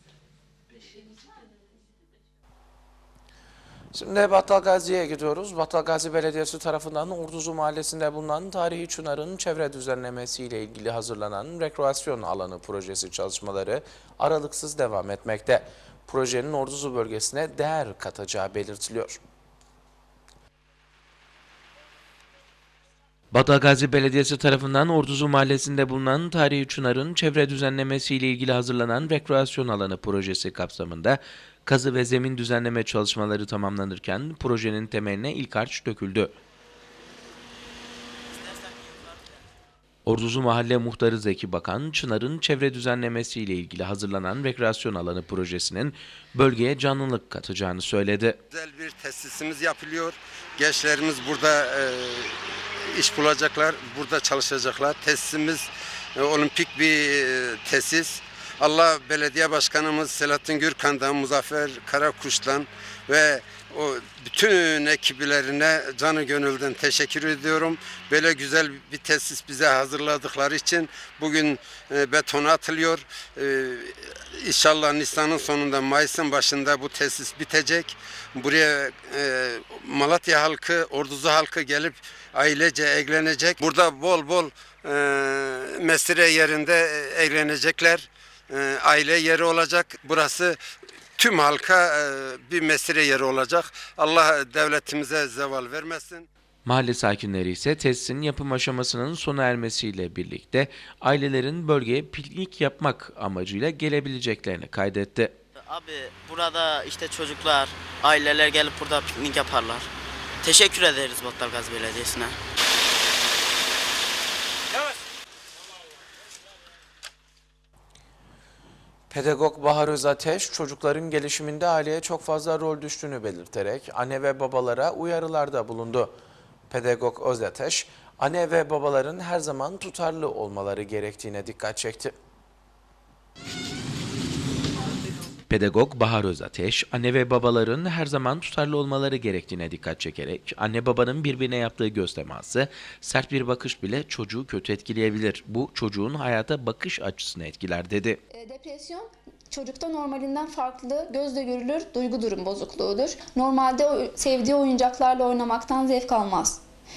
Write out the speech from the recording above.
Şimdi Battalgazi'ye gidiyoruz. Battalgazi Belediyesi tarafından Orduzu Mahallesi'nde bulunan Tarihi Çınar'ın çevre düzenlemesiyle ilgili hazırlanan rekreasyon alanı projesi çalışmaları aralıksız devam etmekte. Projenin Orduzu bölgesine değer katacağı belirtiliyor. Batagazi Belediyesi tarafından Orduzu Mahallesi'nde bulunan Tarihi Çınar'ın çevre düzenlemesiyle ilgili hazırlanan rekreasyon alanı projesi kapsamında kazı ve zemin düzenleme çalışmaları tamamlanırken projenin temeline ilk harç döküldü. Orduzu Mahalle Muhtarı Zeki Bakan, Çınar'ın çevre düzenlemesiyle ilgili hazırlanan rekreasyon alanı projesinin bölgeye canlılık katacağını söyledi. Güzel bir tesisimiz yapılıyor. Gençlerimiz burada e, iş bulacaklar, burada çalışacaklar. Tesisimiz e, olimpik bir e, tesis. Allah belediye başkanımız Selahattin Gürkan'dan, Muzaffer Karakuş'tan ve o bütün ekiplerine canı gönülden teşekkür ediyorum. Böyle güzel bir tesis bize hazırladıkları için bugün e, betona atılıyor. E, İnşallah Nisan'ın sonunda Mayıs'ın başında bu tesis bitecek. Buraya e, Malatya halkı, Orduzu halkı gelip ailece eğlenecek. Burada bol bol e, mesire yerinde eğlenecekler. E, aile yeri olacak. Burası tüm halka e, bir mesire yeri olacak. Allah devletimize zeval vermesin. Mahalle sakinleri ise tesisin yapım aşamasının sona ermesiyle birlikte ailelerin bölgeye piknik yapmak amacıyla gelebileceklerini kaydetti. Abi burada işte çocuklar, aileler gelip burada piknik yaparlar. Teşekkür ederiz Battalgazi Belediyesi'ne. Pedagog Bahar Özateş, çocukların gelişiminde aileye çok fazla rol düştüğünü belirterek anne ve babalara uyarılarda bulundu. Pedagog Özateş, anne ve babaların her zaman tutarlı olmaları gerektiğine dikkat çekti. Pedagog Bahar Özateş, anne ve babaların her zaman tutarlı olmaları gerektiğine dikkat çekerek, anne babanın birbirine yaptığı göz teması, sert bir bakış bile çocuğu kötü etkileyebilir. Bu çocuğun hayata bakış açısını etkiler dedi. E, Depresyon çocukta normalinden farklı, gözle görülür duygu durum bozukluğudur. Normalde sevdiği oyuncaklarla oynamaktan zevk almaz.